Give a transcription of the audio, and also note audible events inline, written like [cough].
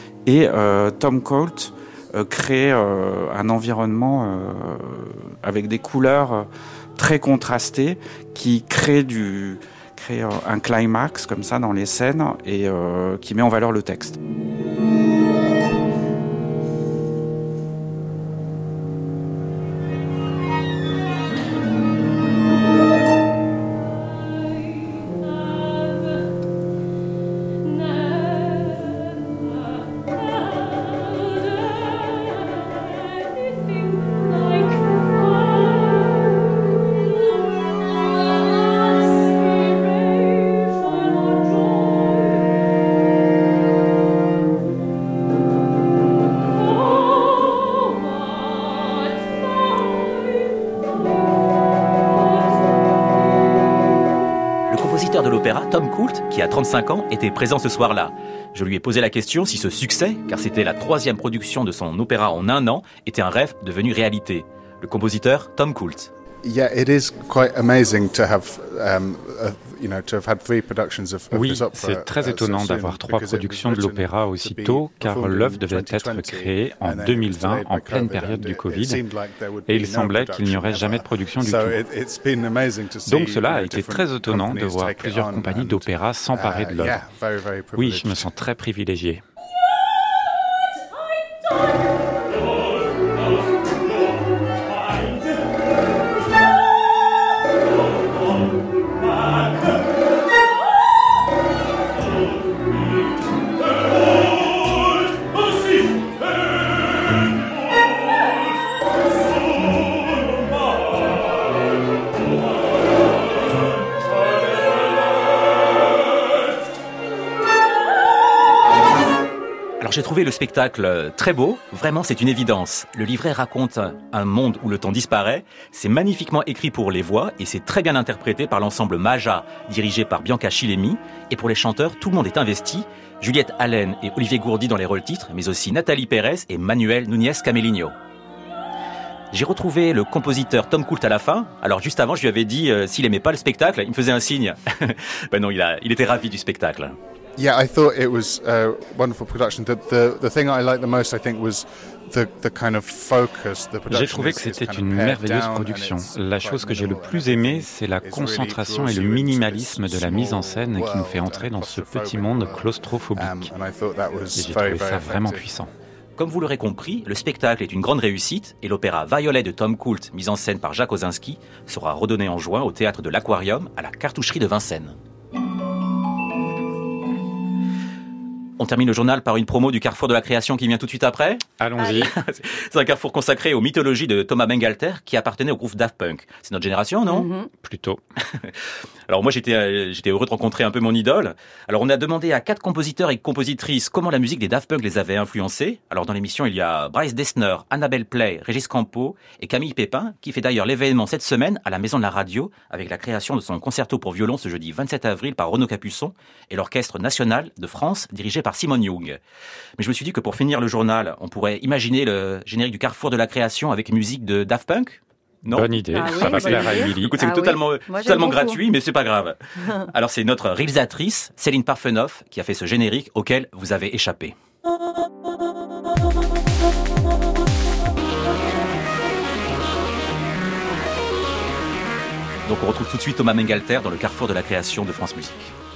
Et Tom Colt crée un environnement avec des couleurs très contrastées qui crée du euh, un climax comme ça dans les scènes et euh, qui met en valeur le texte. Coult, qui a 35 ans, était présent ce soir-là. Je lui ai posé la question si ce succès, car c'était la troisième production de son opéra en un an, était un rêve devenu réalité. Le compositeur, Tom Coult. Yeah, it is quite amazing to have, um, you know, to have had three productions of, of Oui, c'est très uh, étonnant d'avoir trois productions de l'opéra aussitôt, car l'œuvre devait être 2020, créée en and then it was 2020 delayed en pleine COVID, période and du Covid, seemed like there would et be il semblait qu'il n'y aurait jamais de production du tout. it- it's been amazing to see, Donc cela a été très étonnant de voir plusieurs compagnies d'opéra s'emparer uh, de l'œuvre. Oui, je me sens très privilégié. Le spectacle très beau, vraiment c'est une évidence. Le livret raconte un monde où le temps disparaît, c'est magnifiquement écrit pour les voix et c'est très bien interprété par l'ensemble Maja, dirigé par Bianca Chilemi. Et pour les chanteurs, tout le monde est investi. Juliette Allen et Olivier Gourdy dans les rôles titres, mais aussi Nathalie Pérez et Manuel Núñez Camelinho. J'ai retrouvé le compositeur Tom Coult à la fin. Alors juste avant, je lui avais dit euh, s'il aimait pas le spectacle, il me faisait un signe. [laughs] ben non, il était ravi du spectacle. Yeah, I thought it was a wonderful production. The, the, the thing I liked the most, I think, was the, the kind of focus. The production J'ai trouvé que is- is c'était kind of une pared merveilleuse production. La chose que j'ai le plus and aimé, everything c'est la concentration et le minimalisme de la mise en scène qui nous fait entrer dans ce petit monde claustrophobique. Um, and I thought that was Et j'ai trouvé ça vraiment puissant. Comme vous l'aurez compris, le spectacle est une grande réussite et l'opéra Violet de Tom Coult, mis en scène par Jacques Ozinski, sera redonné en juin au théâtre de l'Aquarium à la cartoucherie de Vincennes. On termine le journal par une promo du Carrefour de la création qui vient tout de suite après. Allons-y. [laughs] C'est un carrefour consacré aux mythologies de Thomas Mengalter qui appartenait au groupe Daft Punk. C'est notre génération, non Mhm. Plutôt. [laughs] Alors moi j'étais euh, j'étais heureux de rencontrer un peu mon idole. Alors on a demandé à quatre compositeurs et compositrices comment la musique des Daft Punk les avait influencés. Alors dans l'émission il y a Bryce Dessner, Annabelle Play, Régis Campo et Camille Pépin qui fait d'ailleurs l'événement cette semaine à la Maison de la Radio avec la création de son concerto pour violon ce jeudi 27 avril par Renaud Capuçon et l'Orchestre National de France dirigé par Simone Young. Mais je me suis dit que pour finir le journal, on pourrait imaginer le générique du Carrefour de la création avec musique de Daft Punk? Non Bonne idée. Ah oui, Ça va bonne plaire à idée. Émilie. Écoute, c'est Ah oui. totalement, Moi, totalement gratuit, mais c'est pas grave. [laughs] Alors, c'est notre réalisatrice, Céline Parfenoff, qui a fait ce générique auquel vous avez échappé. Donc, on retrouve tout de suite Thomas Mengalter dans le carrefour de la création de France Musique.